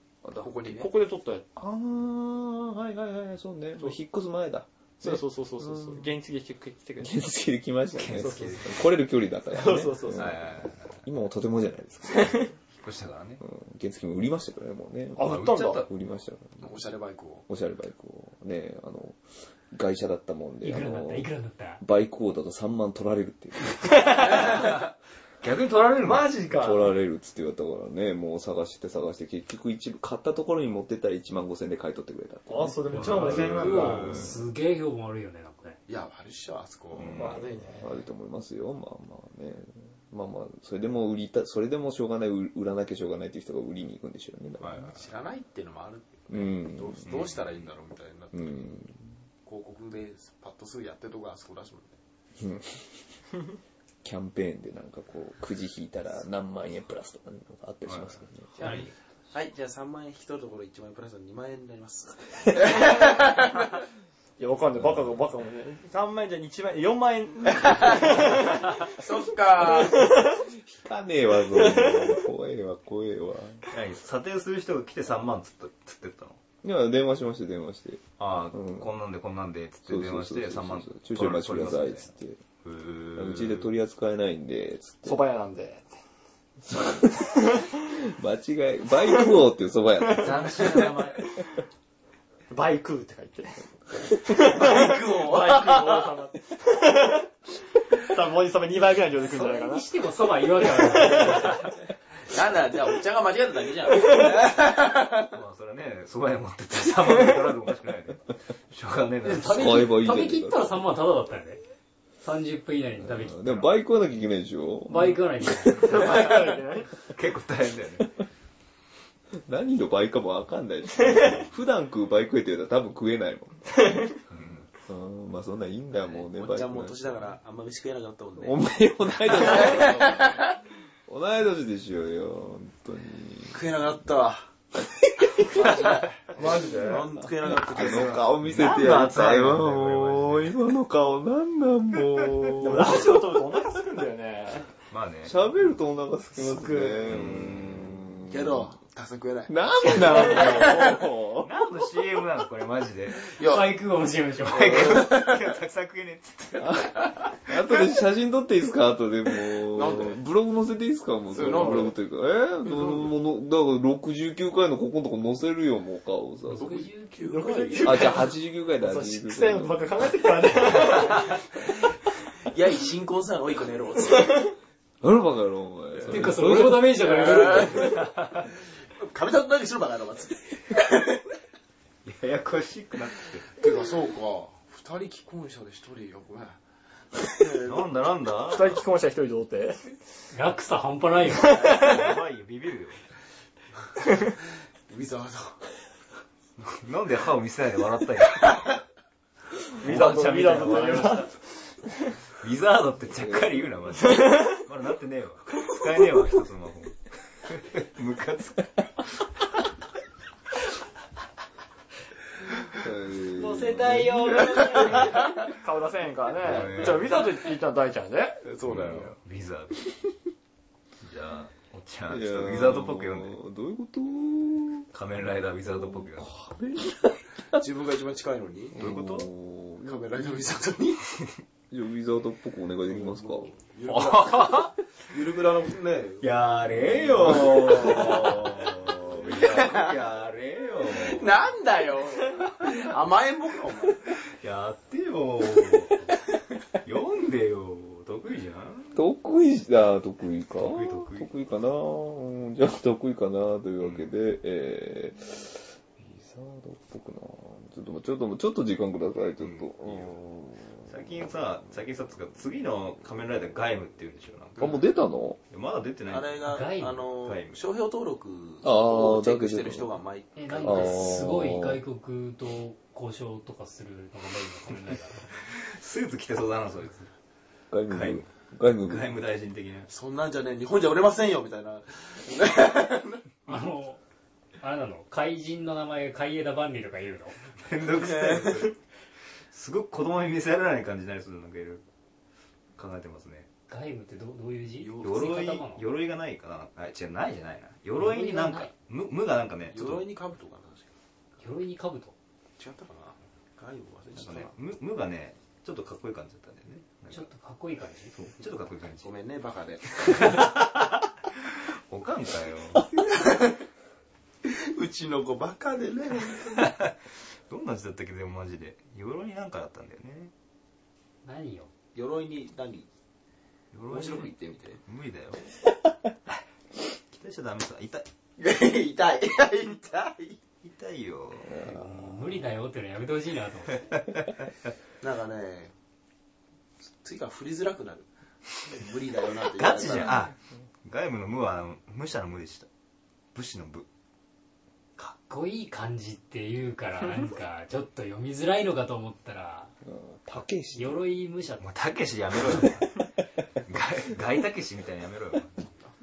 ここにねこ。こで撮ったやつ。あー、はいはいはい、そうね。そう引っ越す前だ。そうそうそうそうそう。原付で来てくれた。原付で来ましたねそうそうそ。来れる距離だったからね。そうそうそうはいはいはい。今もとてもじゃないですか。引っ越したからねう。ん原付も売りましたからね、もうね。あ売ったんだ売ちゃ売りましたよ。おしゃれバイクを。おしゃれバイクを。ね、あの、外車だったもんいで、あくらになっのたい、くらになったバイクオーダーと3万取られるっていう。逆に取られるマジか。取られるっつって言われたからね、もう探して探して、結局一部、買ったところに持ってったら1万5千で買い取ってくれたっていうね、あ、それめっちゃ面白いな。うんすげえ評判悪いよね、なんかね。いや、悪いっしょ、あそこ。まずいね。あると思いますよ、まあまあね。まあまあ、それでも売りた、それでもしょうがない、売売らなきゃしょうがないっていう人が売りに行くんでしょうね。だからはいはい知らないっていうのもある。うん。どうどうしたらいいんだろうみたいになって。う広ん。告でパッとすぐやってるとこあそこだしもんね。キャンペーンでなんかこう、くじ引いたら何万円プラスとかねなんかあったりしますけどね。はい。はい、じゃあ3万円引き取るところ1万円プラス2万円になります。いや、わかんない。バカがバカもね。3万円じゃ1万円、4万円。 そっかー。聞かねえわ、それ。怖えわ、怖えわ。何査定する人が来て3万つったつってったのいや、電話しまして、電話して。ああ、うんこんなんでこんなんでつって電話して3万駐車お待ちください、つって。うちで取り扱えないんで、つって蕎。麦屋なんで。間違い、バイク王っていう蕎麦屋ね。斬新な名前。バイクーって書いて。バイクを。バイクー王様。多分、王子様2倍ぐらいの量で来るんじゃないかなに。してもそば言うわけはない。 なんだ、じゃあお茶が間違っただけじゃん。まあそれね、蕎麦屋持ってって3万取られてもおかしくないね。しょうがねえな。食べ買えばいいじゃん食べきったら3万タダだったよね。30分以内に食べきったら。でもバイクはなきゃいけないでしょバイクはないんだよバイクーってね結構大変だよね。何のバイクかもわかんないし。普段食うバイクって言うたら多分食えないもん。うん、まあそんなんいいんだよ、もうね、おバっイちゃクんなんもて。年だからあんま飯食えなくなったもんおね。前同い年だよ。同い年でしょうよ、本当に。食えなくなったわ。マジでほんと食えなかったあけど。の顔見せてやりたいわ、もう。今の顔なんなん、もうラ。ジオ撮るとお腹すくんだよね。まあね。喋るとお腹すきますね。くうんけど、多数食えない。なんなんも何の CM なのこれマジで。いや、バイク王の CM でしょ。今日たくさん食えねえっつって。う。あとで写真撮っていいですかあとでもなんでう。ブログ載せていいですかもう。それなんでブログというか。えー、もうの、だから69回のここのとこ載せるよ、もう顔をさ。 69あ、じゃあ89回だ、そう、 89癖回をばっか考えてるからね。いやい、新婚さんおいこの野郎。あらバカやろ、お前。ていうか、それ俺もダメージだからやめろよ。亀田だけしろバカ野郎。つってややこしくなってきてか、そうか。二人既婚者で一人よ、ごめん。て。なんだなんだ二人既婚者一人童貞。落差半端ないよ。やばいよ、ビビるよ。ウィザード。なんで歯を見せないで笑ったんや。ウィザザーード、ドとウィザードといえいえばば。ウィザードってちゃっかり言うな、マ ジで。まだなってねえわ。使えねえわ、一つの魔法。ムカつく。乗せたいよ。顔出せへんからねね。じゃあ、ウィザードって言ったの大ちゃんね。そうだよ。ウィザード。じゃあ、おっちゃん、ちょっとウィザードっぽく読んで。で。どういうこと仮面ライダーウィザードっぽく読んで。自分が一番近いのに。どういうこととカメラのウィザード に。じゃあウィザードっぽくお願いできますかゆるくらゆるくらのね、 やれよー。ウィやれよ。なんだよ。甘えん坊か、お前。やってよ。読んでよ。得意じゃん得意だ、得意か。得意得意得意かな。うん、じゃあ得意かな、というわけで、えー、リザードっぽくな。ちょっと、ちょっと、ちょっと時間ください、ちょっと。うんいいようん最近さ、最近さ、つうか次の仮面ライダーガイムっていうんでしょ、なんか。あ、もう出たのいやまだ出てない。あれが、外部あの外、部商標登録をチェックしてる人が毎え、な回んいかますごい外国と交渉とかするのがメインの仮面ライスーツ着てそうだな、そい つ。外務外務部。外務部外。務大臣的な。そんなんじゃねえ、日本じゃ売れませんよ、みたいな。ダー。あの、あれなの怪人の名前が海江田万里とか言うのめんどくさいそれ。すごく子供に見せられない感じになりそうで、なんかいろいろ考えてますね。外務ってどどういう字鎧普通に刀なの、鎧がないかな。あ、違う、ないじゃないな。鎧になんか、無無がなんかね、ちょっと鎧に兜かな、確か鎧に兜違ったかな。外部忘なれんちゃかったねな。、無無がね、ちょっとかっこいい感じだったんだよね。なんちかょっとかっこいい感じそうちょっとかっこいい感じご。めんね、バカで。おかんかよ。 うちの子バカ でね。どんな字だったっけ、でもマジで。鎧になんかだったんだよね。何よ鎧に何鎧に面白く言ってみて。無理だ よ。期待しちゃダメさ。痛い。 痛い、 痛い、痛い。痛いよ。もう無理だよってのやめてほしいなと思って。なんかね、次から振りづらく なる。無理だよなって言わガれチたじゃん。ら。あ、外部の無は、あの武者の無でした。武士の武。かっこいい感じって言うから、なんか、ちょっと読みづらいのかと思ったら、うんたけし。鎧武者お前、たけしやめろよ。 外外たけしみたいにやめろよ。